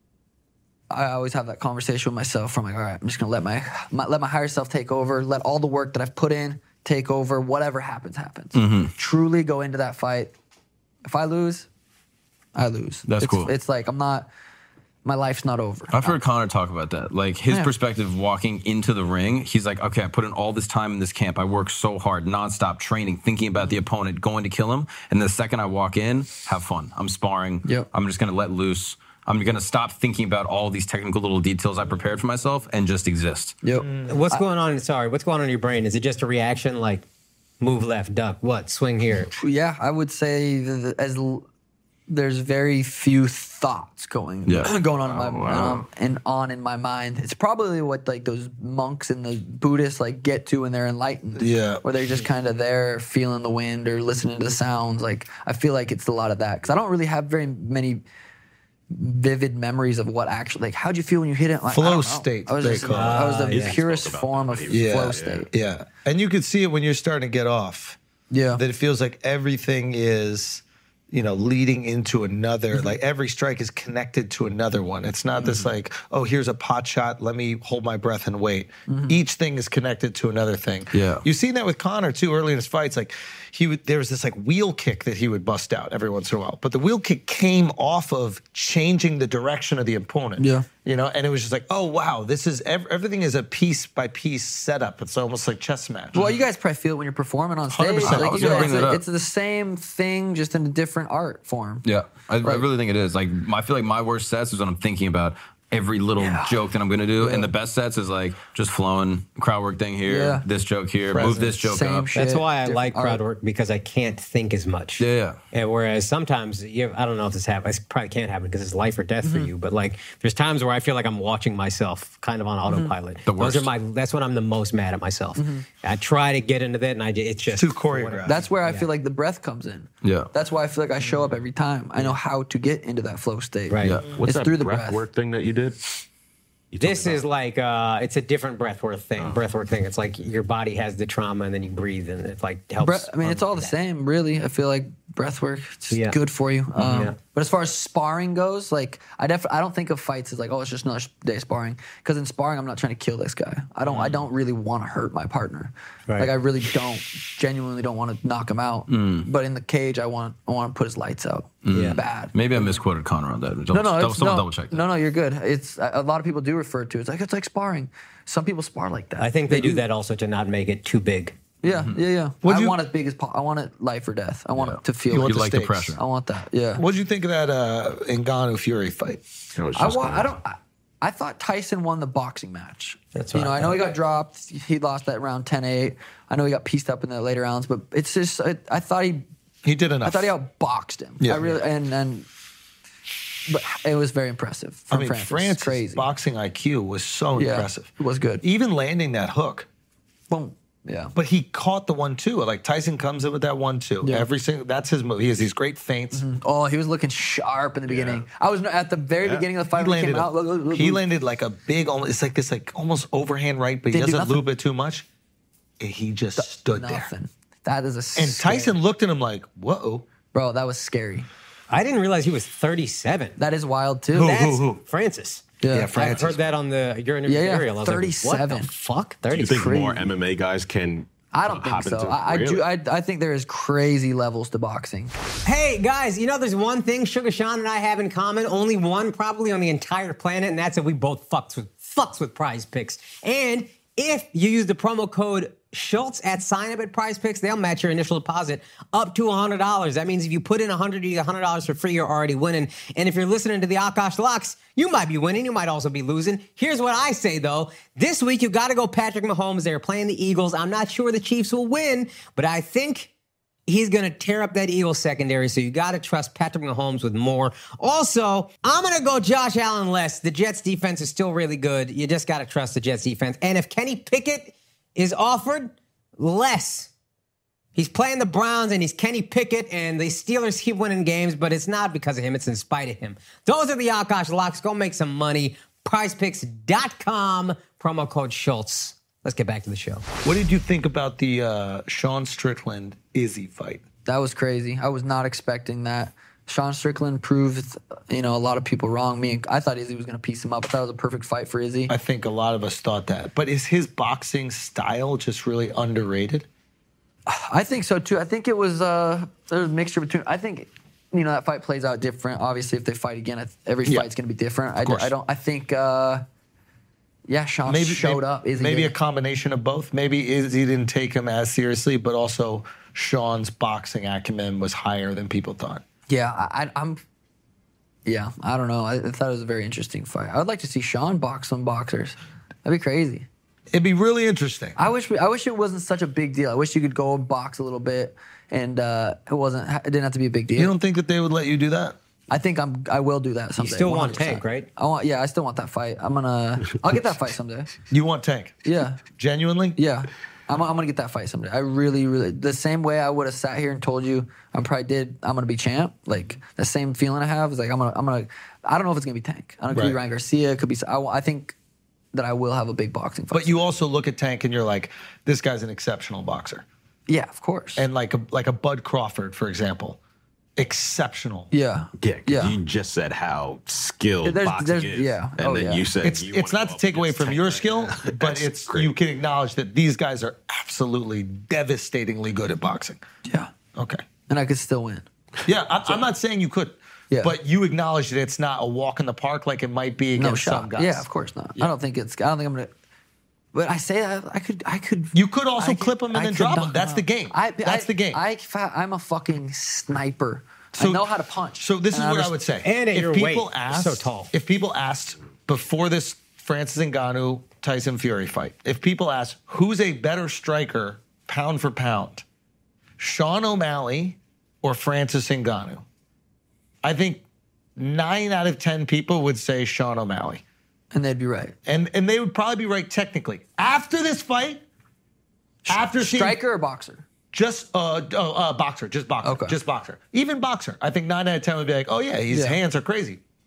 I always have that conversation with myself. Where I'm like, all right, I'm just gonna let my, my let my higher self take over. Let all the work that I've put in take over. Whatever happens, happens. Mm-hmm. Truly go into that fight. If I lose, I lose. That's it's, cool. Uh, It's like I'm not. My life's not over. I've heard Connor talk about that. Like his Yeah. perspective walking into the ring, he's like, okay, I put in all this time in this camp. I worked so hard, nonstop training, thinking about the opponent, going to kill him. And the second I walk in, have fun. I'm sparring. Yep. I'm just going to let loose. I'm going to stop thinking about all these technical little details I prepared for myself and just exist. Yep. What's going on? Sorry, what's going on in your brain? Is it just a reaction like move left, duck, what, swing here? yeah, I would say th- th- as l- there's very few thoughts going Yeah. going on in my Oh, um, and on in my mind. It's probably what like those monks and the Buddhists like get to when they're enlightened. Yeah. where they're just kind of there feeling the wind or listening to the sounds. Like I feel like it's a lot of that because I don't really have very many vivid memories of what actually like how'd you feel when you hit it like, I Flow don't know. state, I was they just call it. Ah, I was the spoke purest about form that of when he Yeah, flow state yeah, and you can see it when you're starting to get off. yeah That it feels like everything is, you know, leading into Mm-hmm. another. Like every strike is connected to another one. It's not this like, oh, here's a pot shot. Let me hold my breath and wait. Mm-hmm. Each thing is connected to another thing. Yeah. you've seen that with Connor too. Early in his fights, like he would, there was this like wheel kick that he would bust out every once in a while. But the wheel kick came off of changing the direction of the opponent. Yeah. you know, and it was just like, oh wow, this is ev- everything is a piece by piece setup. It's almost like chess match. Well, you guys probably feel it when you're performing on stage. 100%. Like, I was you gonna know, bring it's, that a- up. it's the same thing, just in a different art form. Yeah, I, I Right. really think it is. Like, I feel like my worst sets is when I'm thinking about every little joke that I'm gonna do, and the best sets is like just flowing crowd work thing here, Yeah. this joke here, move this joke Same up. shit. That's why I different like art. crowd work because I can't think as much. Yeah, yeah. And whereas sometimes, you, I don't know if this happens, it probably can't happen because it's life or death Mm-hmm. for you. But like, there's times where I feel like I'm watching myself kind of on Mm-hmm. autopilot. The Those are worst. my, that's when I'm the most mad at myself. I try to get into that and I, ju- it's just too choreographed. That's where I feel like the breath comes in. Yeah. That's why I feel like I show up every time. I know how to get into that flow state. Right. Yeah. What's It's that through the breath, breath. work thing that you did? You told This me is about. like uh, it's a different breathwork thing. Breathwork thing. It's like your body has the trauma and then you breathe and it like helps. Bre- I mean, it's all the same, really. I feel like breath work, it's just Yeah. good for you. Um, Yeah. But as far as sparring goes, like I def- I don't think of fights as like, oh, it's just another day of sparring. Because in sparring, I'm not trying to kill this guy. I don't. I don't really want to hurt my partner. Right. Like I really don't, genuinely don't want to knock him out. But in the cage, I want I want to put his lights out. Yeah. Bad. Maybe I misquoted Connor on that. No, no, it's, someone no, double check that. No, no, you're good. It's a a lot of people do refer to it. It's like it's like sparring. Some people spar like that. I think they do that also to not make it too big. Yeah, yeah, yeah. What'd I you- want it big as po- I want it life or death. I want it to feel. You want You the like the stakes. pressure. I want that. Yeah. What did you think of that uh, Ngannou Fury fight? I was I just want. gonna- I don't. I, I thought Tyson won the boxing match. That's you what know. I I, know he got dropped. He lost that round 10-8. I know he got pieced up in the later rounds, but it's just. I, I thought he. He did enough. I thought he outboxed him. Yeah. I really and and. But it was very impressive I from mean, Francis. France's Crazy. boxing IQ was so Yeah, impressive. it was good. Even landing that hook. Boom. Yeah. But he caught the one two. Like Tyson comes in with that one two. Yeah. Every single that's his move. He has these great feints. Oh, he was looking sharp in the beginning. I was at the very beginning of the fight He when he came landed, out. look, look, a, look, he look. landed like a big al- it's like this like almost overhand right, but he Didn't do doesn't nothing. loop it too much. And He just stood there. nothing. That is a And scary- Tyson looked at him like, whoa. bro, that was scary. I didn't realize he was 37. That is wild too. That's who, who? Francis. Yeah. Yeah, Francis. I heard that on the your interview. Yeah, yeah, Ariel. I was like, 37. what the fuck? You 37. think more MMA guys can? I don't hop think so. into- I, I Really? do. I, I think there is crazy levels to boxing. Hey guys, you know there's one thing Sugar Sean and I have in common, only one probably on the entire planet, and that's that we both fucks with fucks with prize picks. And if you use the promo code Schultz at sign up at prize picks, they'll match your initial deposit up to $100. That means if you put in 100 you get $100 for free, you're already winning. And if you're listening to the Akash Locks, you might be winning, you might also be losing. Here's what I say though this week you got to go Patrick Mahomes. They're playing the Eagles. I'm not sure the Chiefs will win, but I think he's going to tear up that Eagles secondary. So you got to trust Patrick Mahomes with more. Also, I'm going to go Josh Allen less. The Jets defense is still really good. You just got to trust the Jets defense. And if Kenny Pickett is offered less, he's playing the Browns and he's Kenny Pickett and the Steelers keep winning games, but it's not because of him. It's in spite of him. Those are the Akash locks. Go make some money. PrizePicks.com, promo code Schultz. Let's get back to the show. What did you think about the uh, Sean Strickland Izzy fight? That was crazy. I was not expecting that. Sean Strickland proved, you know, a lot of people wrong. Me, and- I thought Izzy was going to piece him up. I thought it was a perfect fight for Izzy. I think a lot of us thought that. But is his boxing style just really underrated? I think so too. I think it was uh, there's a mixture between. I think you know that fight plays out different. Obviously, if they fight again, I th- every Yeah. fight's going to be different. I, d- course. I don't. I think. Uh, yeah, Sean Maybe showed maybe, up. Izzy Maybe a didn't. combination of both. Maybe Izzy didn't take him as seriously, but also Sean's boxing acumen was higher than people thought. yeah. I, I- I'm. Yeah, I don't know. I, I thought it was a very interesting fight. I would like to see Sean box some boxers. That'd be crazy. It'd be really interesting. I wish we, I wish it wasn't such a big deal. I wish you could go and box a little bit, and uh, it wasn't. It didn't have to be a big deal. You don't think that they would let you do that? I think I'm. I will do that someday. still want 100%. Tank, right? I want. Yeah, I still want that fight. I'm gonna. I'll get that fight someday. You want Tank? Yeah, Genuinely? yeah. I'm, I'm gonna get that fight someday. I really, really. The same way I would have sat here and told you, I probably did. I'm gonna be champ. Like the same feeling I have is like I'm gonna. I'm gonna. I don't know if it's gonna be Tank. I don't know. It could be Right. Ryan Garcia. It could be. I, wa- I think that I will have a big boxing fight. But you also look at Tank and you're like, this guy's an exceptional boxer. yeah, of course. And like a, like a Bud Crawford, for example, exceptional. yeah. Yeah, 'cause Yeah. you just said how skilled There's- boxing there's- is, yeah. and Oh, then yeah. you said It's you it's wanna not go to up take away against from Tank your right skill, now. but That's it's great. you can acknowledge that these guys are absolutely devastatingly good at boxing. Yeah. Okay. And I could still win. Yeah, I, I'm not saying you could. Yeah. But you acknowledge that it's not a walk in the park like it might be No against some shot. guys. Yeah, of course not. I don't think it's. I don't think I'm gonna. But I say that I could. I could. You could also I could- clip him I and then could drop knock him. That's out. the game. That's the game. I, am a fucking sniper. I So- know how to punch. So this is And what I understand- would say. And at if your weight, people you're asked, so tall. If people asked before this Francis Ngannou Tyson Fury fight, if people asked who's a better striker pound for pound, Sean O'Malley or Francis Ngannou, I think nine out of ten people would say Sean O'Malley. And they'd be right. and and they would probably be right technically. After this fight, after seeing Striker or boxer? just uh, oh, uh boxer, just boxer, Okay. just boxer, even boxer, I think nine out of ten would be like, oh yeah, his Yeah. hands are crazy.